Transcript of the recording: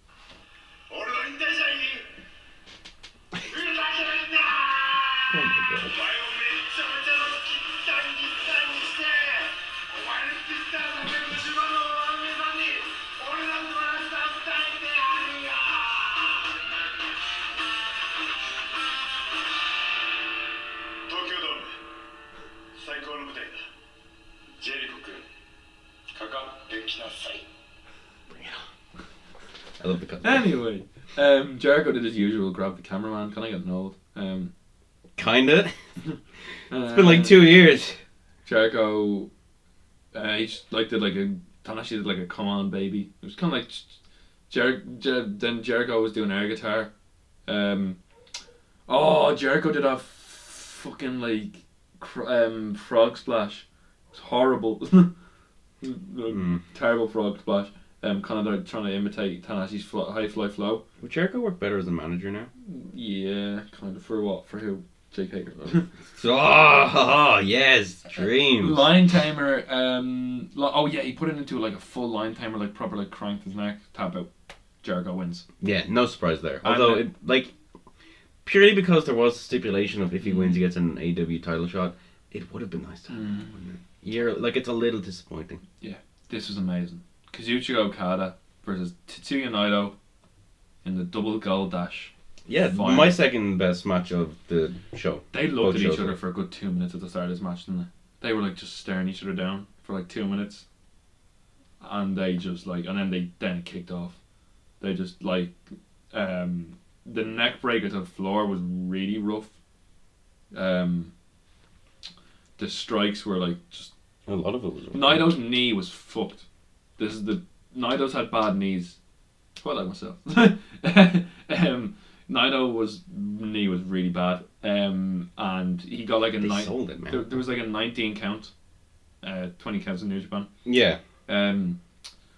俺の引退者にふざけんな Oh お前をめ my god. ちゃめちゃのキッタンキッタンにしてお前のキッタンだけの島のおめさんに俺のブラスター伝えてやるよ東京ドーム最高の舞台だジェリコ君かかってきなさい I love the cut. Anyway, um, Jericho did his usual grab the cameraman. Can I get an old? Um, Kinda. it's It's been like two years. Jericho, uh, he just like did like a Tanashi did like a come on baby. It was kind of like Jer- Jer- then Jericho was doing air guitar. Um, oh Jericho did a fucking like cr- um, frog splash. It was horrible, Um, Mm. terrible frog splash. Um, kind of trying to imitate Tanashi's fl- high fly flow. Would Jericho work better as a manager now? Yeah, kind of for what for who? Jake Hager. So, ah, yes, dreams. Line timer. Um. li- oh yeah, he put it into like a full line timer, like proper, like cranked his neck, tap out. Jericho wins. Yeah, no surprise there. Although, it, like, purely because there was a stipulation of Mm. if he wins, he gets an AW title shot, it would have been nice to have. Mm. that, wouldn't it? You're, like, it's a little disappointing. This was amazing. Kazuchika Okada versus Tetsuya Naito in the double gold dash. Yeah, Fine. my second best match of the show. They Both looked at each shows other were. for a good two minutes at the start of this match, didn't they? They were like just staring each other down for like two minutes, and they just like, and then they then kicked off. They just like, um, the neck breaker to the floor was really rough. Um, the strikes were like just A lot of it was. Nido's knee was fucked. This is the Nido's had bad knees. Quite like myself. um, Nido was knee was really bad, um, and he got like a They nine. sold it, man. There, there was like a nineteen count, uh, twenty counts in New Japan. Yeah, Um,